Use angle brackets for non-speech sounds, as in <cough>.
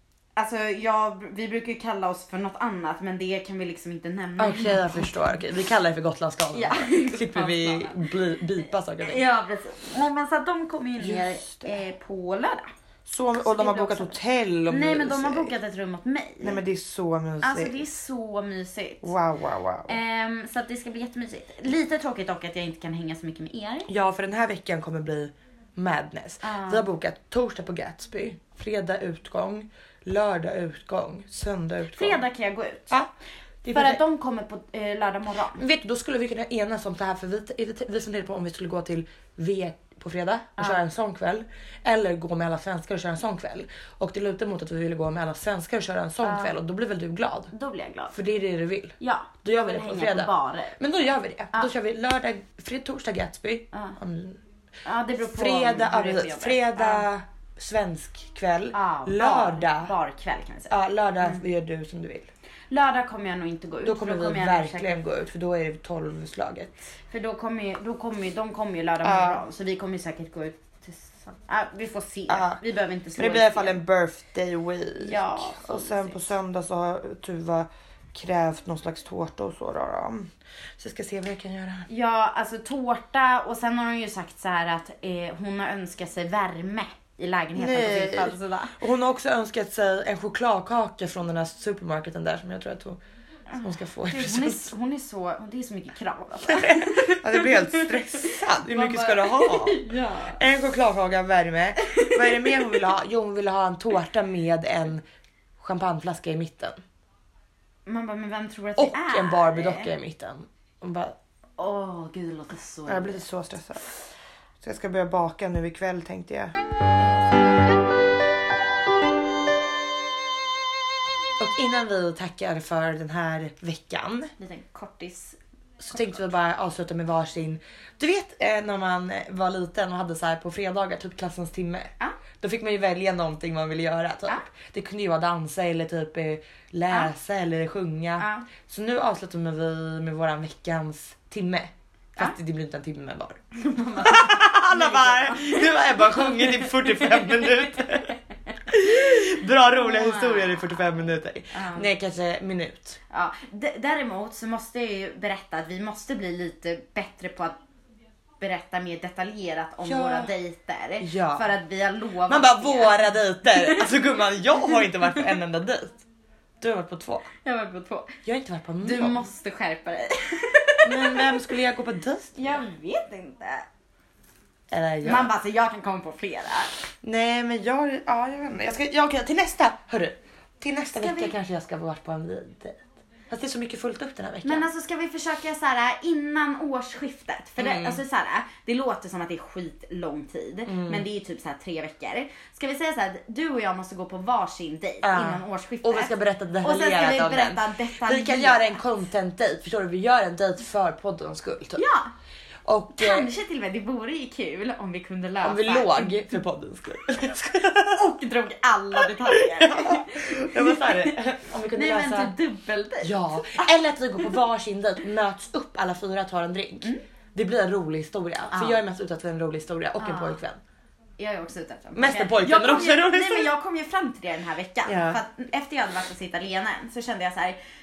Alltså jag, vi brukar ju kalla oss för något annat men det kan vi liksom inte nämna. Okej jag förstår, Okej, vi kallar det för Gotlandsskalan. Ja, Slipper vi Gotlandsskalan. bli, bipa saker och ting. Ja precis. Nej, men så att de kommer ju ner Just det. eh, på lördag. Så, och de har det blir bokat också- hotell och Nej men de har mysigt. bokat ett rum åt mig. Nej men det är så mysigt. Alltså det är så mysigt. Wow wow wow. Ehm, så att det ska bli jättemysigt. Lite tråkigt dock att jag inte kan hänga så mycket med er. Ja för den här veckan kommer bli madness. Ja. Vi har bokat torsdag på Gatsby, fredag utgång, lördag utgång, söndag utgång. Fredag kan jag gå ut. Ja. Det är För att perfekt. de kommer på eh, lördag morgon. Vet du, då skulle vi kunna enas om det här för vi, vi, vi funderade på om vi skulle gå till V på fredag Ah. och köra en sån kväll. Eller gå med alla svenskar och köra en sån kväll. Och det lutar mot att vi ville gå med alla svenskar och köra en Ah. sån kväll och då blir väl du glad? Då blir jag glad. För det är det du vill. Ja, Då gör vi jag det vill på hänga fredag. på Ah. barer. Men då gör vi det. Då kör vi lördag, fred, torsdag Gatsby. Ah. Om- Ja, det beror på Fredag, hur det är på ja, jobbet. fredag svensk kväll. Ja, bar- lördag. Barkväll kan vi säga. Ja, lördag gör du som du vill. Lördag kommer jag nog inte gå ut. Då kommer för vi jag nog verkligen gå ut för då är det 12 slaget. Säkert, för då kommer, ju, då kommer ju, de kommer ju lördag Ja. morgon så vi kommer ju säkert gå ut tillsammans. Ah, vi får se. Ja. Vi behöver inte slå Men det blir i alla fall sten. en birthday week. Ja, så och sen mysigt. på söndag så har Tuva krävt någon slags tårta och så då. då. Så jag ska se vad jag kan göra. Ja, alltså tårta och sen har hon ju sagt så här att eh, hon har önskat sig värme i lägenheten på sin Nej. födelsedag. Och hon har också önskat sig en chokladkaka från den här supermarketen där som jag tror att hon, som hon ska få i Gud, Hon present. är, hon är så, det är så mycket krav alltså. <laughs> Ja, det blir helt stressad. Hur mycket ska du ha? ja. En chokladkaka, värme. Vad är det mer hon vill ha? Jo hon vill ha en tårta med en champagneflaska i mitten. Man bara, men vem tror att Och det är? en Barbie-docka i mitten. Hon bara, Åh gud det låter så jag blir så stressad. Så jag ska börja baka nu ikväll tänkte jag. Och innan vi tackar för den här veckan liten kortis. så tänkte vi bara avsluta med varsin. Du vet eh, när man var liten och hade så här på fredagar, typ klassens timme. Ja. Då fick man ju välja någonting man ville göra. Typ. Ja. Det kunde ju vara dansa eller typ eh, läsa eller sjunga. Ja. Så nu avslutar vi med våran veckans timme. Fast det blir inte en timme <laughs> var. Alla bara, nu har Ebba sjungit i <laughs> 45 minuter. Dra roliga Wow. historier i 45 minuter. Nej kanske minut. Ja. D- däremot så måste jag ju berätta att vi måste bli lite bättre på att berätta mer detaljerat om Ja. våra dejter. Ja. För att vi har lovat Man bara det. våra dejter. Alltså gumman jag har inte varit på en enda dejt. Du har varit på två. Jag var på två. Jag har inte varit på någon. Du måste skärpa dig. Men vem skulle jag gå på dejt jag vet inte. Eller jag? Man bara, så jag kan komma på flera. Nej men jag, ja jag vet inte. Jag ska, ja, okej, till nästa, hörru. Till nästa Ska vecka vi- kanske jag ska vara på en dejt. Fast det är så mycket fullt upp den här veckan. Men alltså ska vi försöka så här innan årsskiftet? För det, alltså, så här, det låter som att det är skitlång tid, men det är ju typ så här tre veckor. Ska vi säga så här, att du och jag måste gå på varsin dejt Ja. innan årsskiftet. Och vi ska berätta alltså- Och sen ska vi detaljerat om berätta den. detaljerat. Vi kan göra en content dejt förstår du? Vi gör en dejt för poddens skull. Typ. Ja, Och eh, kanske till och med. Det vore ju kul om vi kunde lösa. om vi låg för poddens skull. <laughs> <laughs> Och drog alla <laughs> detaljer. Jag var så här, om vi kunde Nej lösa... men typ dubbeldejt. Ja, eller att vi går på varsin dejt, möts upp alla fyra, tar en drink. Det blir en rolig historia. För Mm. Ja. jag är mest ute efter en rolig historia och en Ja. pojkvän. Jag är också ute efter en Mest pojke. en pojke, Jag men kom också ju- en rolig Nej men historia. jag kom ju fram till det den här veckan. Ja. För att efter jag hade varit hos italienaren så kände jag så här.